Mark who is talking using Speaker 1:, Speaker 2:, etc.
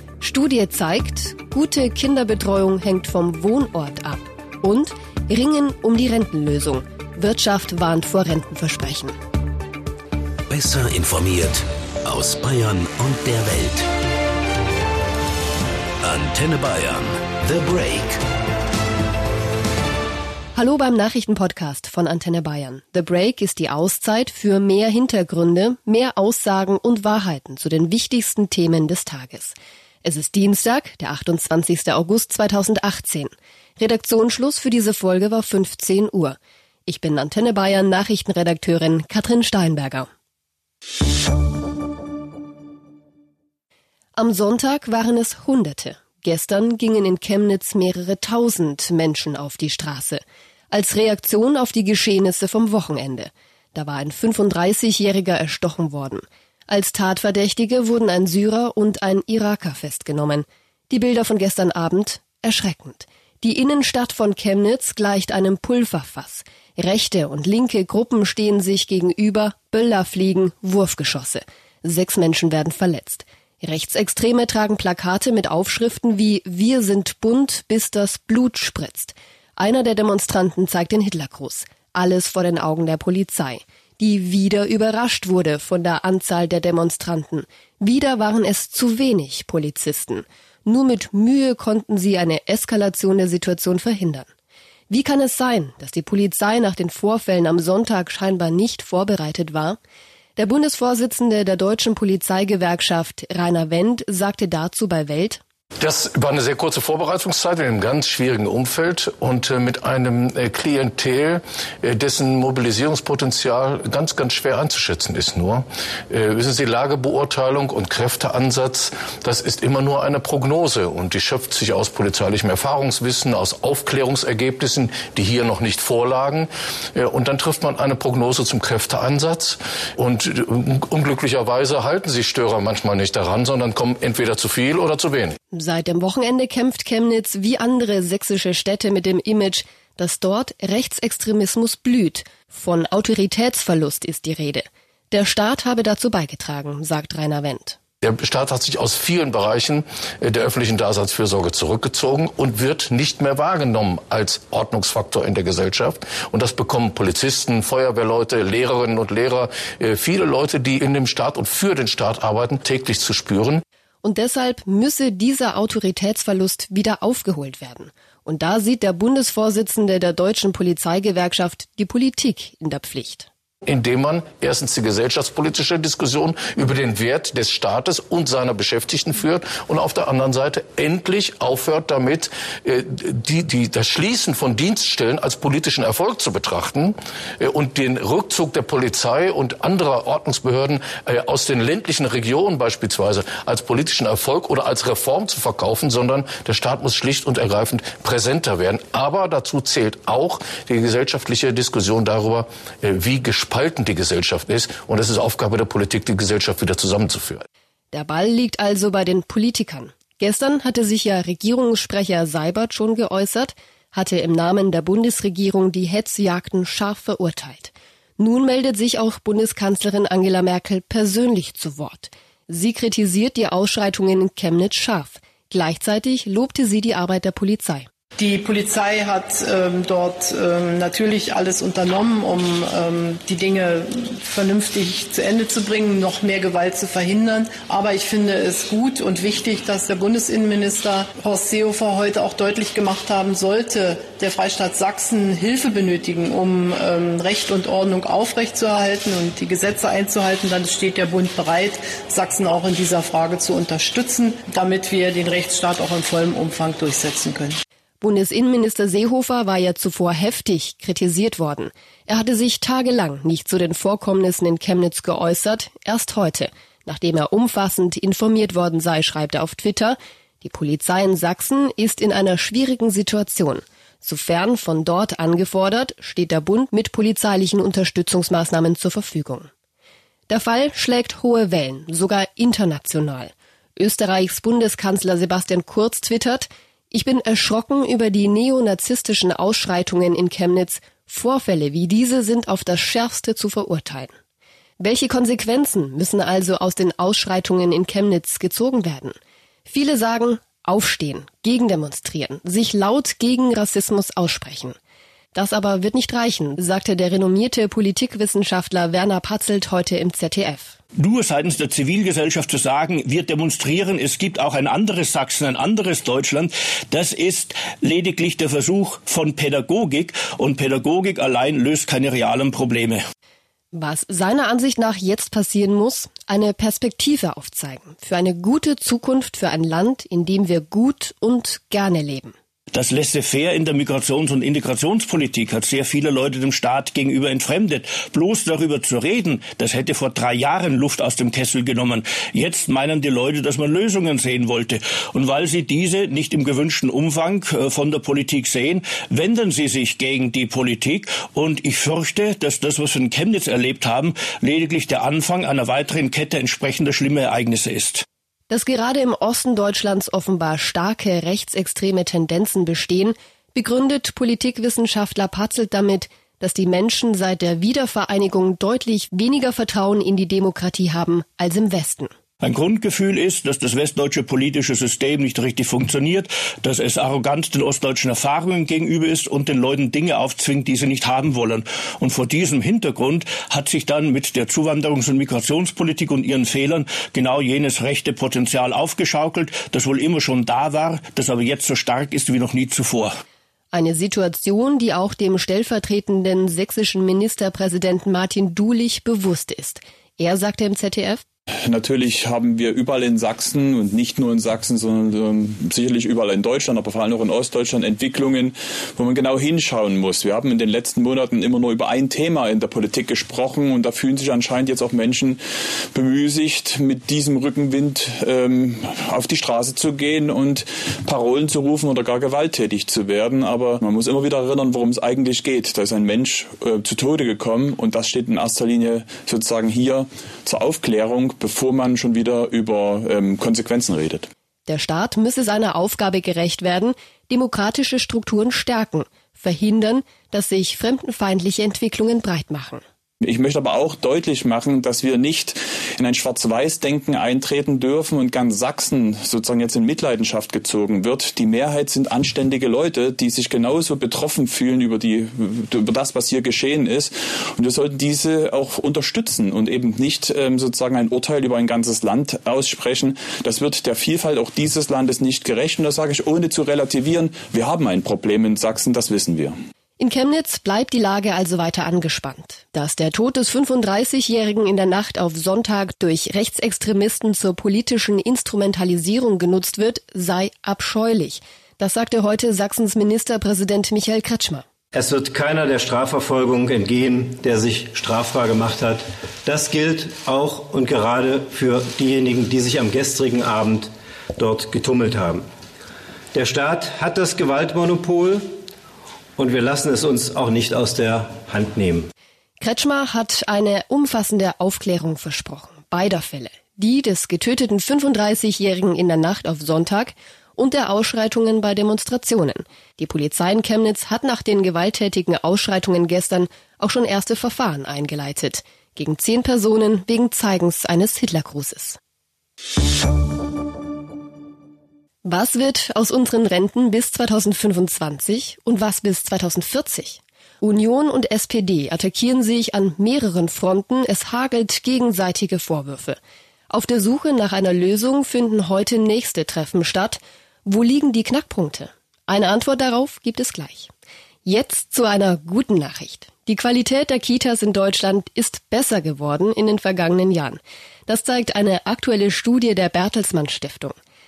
Speaker 1: Studie zeigt, gute Kinderbetreuung hängt vom Wohnort ab. Und Ringen um die Rentenlösung. Wirtschaft warnt vor Rentenversprechen.
Speaker 2: Besser informiert aus Bayern und der Welt. Antenne Bayern. The Break.
Speaker 1: Hallo beim Nachrichtenpodcast von Antenne Bayern. The Break ist die Auszeit für mehr Hintergründe, mehr Aussagen und Wahrheiten zu den wichtigsten Themen des Tages. Es ist Dienstag, der 28. August 2018. Redaktionsschluss für diese Folge war 15 Uhr. Ich bin Antenne Bayern Nachrichtenredakteurin Katrin Steinberger. Am Sonntag waren es Hunderte. Gestern gingen in Chemnitz mehrere tausend Menschen auf die Straße. Als Reaktion auf die Geschehnisse vom Wochenende. Da war ein 35-Jähriger erstochen worden. Als Tatverdächtige wurden ein Syrer und ein Iraker festgenommen. Die Bilder von gestern Abend erschreckend. Die Innenstadt von Chemnitz gleicht einem Pulverfass. Rechte und linke Gruppen stehen sich gegenüber, Böller fliegen, Wurfgeschosse. Sechs Menschen werden verletzt. Rechtsextreme tragen Plakate mit Aufschriften wie Wir sind bunt, bis das Blut spritzt. Einer der Demonstranten zeigt den Hitlergruß. Alles vor den Augen der Polizei, die wieder überrascht wurde von der Anzahl der Demonstranten. Wieder waren es zu wenig Polizisten. Nur mit Mühe konnten sie eine Eskalation der Situation verhindern. Wie kann es sein, dass die Polizei nach den Vorfällen am Sonntag scheinbar nicht vorbereitet war? Der Bundesvorsitzende der deutschen Polizeigewerkschaft Rainer Wendt sagte dazu bei Welt,
Speaker 3: das war eine sehr kurze Vorbereitungszeit in einem ganz schwierigen Umfeld und äh, mit einem äh, Klientel, äh, dessen Mobilisierungspotenzial ganz, ganz schwer einzuschätzen ist nur. Wissen Sie, Lagebeurteilung und Kräfteansatz, das ist immer nur eine Prognose und die schöpft sich aus polizeilichem Erfahrungswissen, aus Aufklärungsergebnissen, die hier noch nicht vorlagen. Und dann trifft man eine Prognose zum Kräfteeinsatz und unglücklicherweise halten sich Störer manchmal nicht daran, sondern kommen entweder zu viel oder zu wenig.
Speaker 1: Seit dem Wochenende kämpft Chemnitz wie andere sächsische Städte mit dem Image, dass dort Rechtsextremismus blüht. Von Autoritätsverlust ist die Rede. Der Staat habe dazu beigetragen, sagt Rainer Wendt.
Speaker 3: Der Staat hat sich aus vielen Bereichen äh, der öffentlichen Daseinsfürsorge zurückgezogen und wird nicht mehr wahrgenommen als Ordnungsfaktor in der Gesellschaft. Und das bekommen Polizisten, Feuerwehrleute, Lehrerinnen und Lehrer, äh, viele Leute, die in dem Staat und für den Staat arbeiten, täglich zu spüren
Speaker 1: und deshalb müsse dieser Autoritätsverlust wieder aufgeholt werden. Und da sieht der Bundesvorsitzende der deutschen Polizeigewerkschaft die Politik in der Pflicht
Speaker 3: indem man erstens die gesellschaftspolitische Diskussion über den Wert des Staates und seiner Beschäftigten führt und auf der anderen Seite endlich aufhört damit, äh, die, die, das Schließen von Dienststellen als politischen Erfolg zu betrachten äh, und den Rückzug der Polizei und anderer Ordnungsbehörden äh, aus den ländlichen Regionen beispielsweise als politischen Erfolg oder als Reform zu verkaufen, sondern der Staat muss schlicht und ergreifend präsenter werden. Aber dazu zählt auch die gesellschaftliche Diskussion darüber, wie gespalten gespalten die Gesellschaft ist. Und es ist Aufgabe der Politik, die Gesellschaft wieder zusammenzuführen.
Speaker 1: Der Ball liegt also bei den Politikern. Gestern hatte sich ja Regierungssprecher Seibert schon geäußert, hatte im Namen der Bundesregierung die Hetzjagden scharf verurteilt. Nun meldet sich auch Bundeskanzlerin Angela Merkel persönlich zu Wort. Sie kritisiert die Ausschreitungen in Chemnitz scharf. Gleichzeitig lobte sie die Arbeit der Polizei.
Speaker 4: Die Polizei hat ähm, dort ähm, natürlich alles unternommen, um ähm, die Dinge vernünftig zu Ende zu bringen, noch mehr Gewalt zu verhindern. Aber ich finde es gut und wichtig, dass der Bundesinnenminister Horst Seehofer heute auch deutlich gemacht haben sollte, der Freistaat Sachsen Hilfe benötigen, um ähm, Recht und Ordnung aufrechtzuerhalten und die Gesetze einzuhalten, dann steht der Bund bereit, Sachsen auch in dieser Frage zu unterstützen, damit wir den Rechtsstaat auch in vollem Umfang durchsetzen können.
Speaker 1: Bundesinnenminister Seehofer war ja zuvor heftig kritisiert worden. Er hatte sich tagelang nicht zu den Vorkommnissen in Chemnitz geäußert, erst heute, nachdem er umfassend informiert worden sei, schreibt er auf Twitter, die Polizei in Sachsen ist in einer schwierigen Situation. Sofern von dort angefordert, steht der Bund mit polizeilichen Unterstützungsmaßnahmen zur Verfügung. Der Fall schlägt hohe Wellen, sogar international. Österreichs Bundeskanzler Sebastian Kurz twittert, ich bin erschrocken über die neonazistischen Ausschreitungen in Chemnitz, Vorfälle wie diese sind auf das Schärfste zu verurteilen. Welche Konsequenzen müssen also aus den Ausschreitungen in Chemnitz gezogen werden? Viele sagen, aufstehen, gegendemonstrieren, sich laut gegen Rassismus aussprechen. Das aber wird nicht reichen, sagte der renommierte Politikwissenschaftler Werner Patzelt heute im ZDF.
Speaker 5: Nur seitens der Zivilgesellschaft zu sagen, wir demonstrieren, es gibt auch ein anderes Sachsen, ein anderes Deutschland, das ist lediglich der Versuch von Pädagogik und Pädagogik allein löst keine realen Probleme.
Speaker 1: Was seiner Ansicht nach jetzt passieren muss, eine Perspektive aufzeigen für eine gute Zukunft für ein Land, in dem wir gut und gerne leben.
Speaker 5: Das Laissez-faire in der Migrations- und Integrationspolitik hat sehr viele Leute dem Staat gegenüber entfremdet. Bloß darüber zu reden, das hätte vor drei Jahren Luft aus dem Kessel genommen. Jetzt meinen die Leute, dass man Lösungen sehen wollte. Und weil sie diese nicht im gewünschten Umfang äh, von der Politik sehen, wenden sie sich gegen die Politik. Und ich fürchte, dass das, was wir in Chemnitz erlebt haben, lediglich der Anfang einer weiteren Kette entsprechender schlimmer Ereignisse ist.
Speaker 1: Dass gerade im Osten Deutschlands offenbar starke rechtsextreme Tendenzen bestehen, begründet Politikwissenschaftler Patzelt damit, dass die Menschen seit der Wiedervereinigung deutlich weniger Vertrauen in die Demokratie haben als im Westen.
Speaker 5: Ein Grundgefühl ist, dass das westdeutsche politische System nicht richtig funktioniert, dass es arrogant den ostdeutschen Erfahrungen gegenüber ist und den Leuten Dinge aufzwingt, die sie nicht haben wollen. Und vor diesem Hintergrund hat sich dann mit der Zuwanderungs- und Migrationspolitik und ihren Fehlern genau jenes rechte Potenzial aufgeschaukelt, das wohl immer schon da war, das aber jetzt so stark ist wie noch nie zuvor.
Speaker 1: Eine Situation, die auch dem stellvertretenden sächsischen Ministerpräsidenten Martin Dulich bewusst ist. Er sagte im ZDF,
Speaker 6: Natürlich haben wir überall in Sachsen und nicht nur in Sachsen, sondern sicherlich überall in Deutschland, aber vor allem auch in Ostdeutschland Entwicklungen, wo man genau hinschauen muss. Wir haben in den letzten Monaten immer nur über ein Thema in der Politik gesprochen und da fühlen sich anscheinend jetzt auch Menschen bemüßigt, mit diesem Rückenwind ähm, auf die Straße zu gehen und Parolen zu rufen oder gar gewalttätig zu werden. Aber man muss immer wieder erinnern, worum es eigentlich geht. Da ist ein Mensch äh, zu Tode gekommen und das steht in erster Linie sozusagen hier zur Aufklärung bevor man schon wieder über ähm, Konsequenzen redet.
Speaker 1: Der Staat müsse seiner Aufgabe gerecht werden, demokratische Strukturen stärken, verhindern, dass sich fremdenfeindliche Entwicklungen breitmachen.
Speaker 6: Ich möchte aber auch deutlich machen, dass wir nicht in ein Schwarz-Weiß-Denken eintreten dürfen und ganz Sachsen sozusagen jetzt in Mitleidenschaft gezogen wird. Die Mehrheit sind anständige Leute, die sich genauso betroffen fühlen über, die, über das, was hier geschehen ist. Und wir sollten diese auch unterstützen und eben nicht ähm, sozusagen ein Urteil über ein ganzes Land aussprechen. Das wird der Vielfalt auch dieses Landes nicht gerecht. Und das sage ich ohne zu relativieren. Wir haben ein Problem in Sachsen, das wissen wir.
Speaker 1: In Chemnitz bleibt die Lage also weiter angespannt. Dass der Tod des 35-Jährigen in der Nacht auf Sonntag durch Rechtsextremisten zur politischen Instrumentalisierung genutzt wird, sei abscheulich. Das sagte heute Sachsens Ministerpräsident Michael Kretschmer.
Speaker 7: Es wird keiner der Strafverfolgung entgehen, der sich strafbar gemacht hat. Das gilt auch und gerade für diejenigen, die sich am gestrigen Abend dort getummelt haben. Der Staat hat das Gewaltmonopol und wir lassen es uns auch nicht aus der Hand nehmen.
Speaker 1: Kretschmer hat eine umfassende Aufklärung versprochen, beider Fälle. Die des getöteten 35-Jährigen in der Nacht auf Sonntag und der Ausschreitungen bei Demonstrationen. Die Polizei in Chemnitz hat nach den gewalttätigen Ausschreitungen gestern auch schon erste Verfahren eingeleitet. Gegen zehn Personen wegen Zeigens eines Hitlergrußes. Was wird aus unseren Renten bis 2025 und was bis 2040? Union und SPD attackieren sich an mehreren Fronten, es hagelt gegenseitige Vorwürfe. Auf der Suche nach einer Lösung finden heute nächste Treffen statt. Wo liegen die Knackpunkte? Eine Antwort darauf gibt es gleich. Jetzt zu einer guten Nachricht. Die Qualität der Kitas in Deutschland ist besser geworden in den vergangenen Jahren. Das zeigt eine aktuelle Studie der Bertelsmann Stiftung.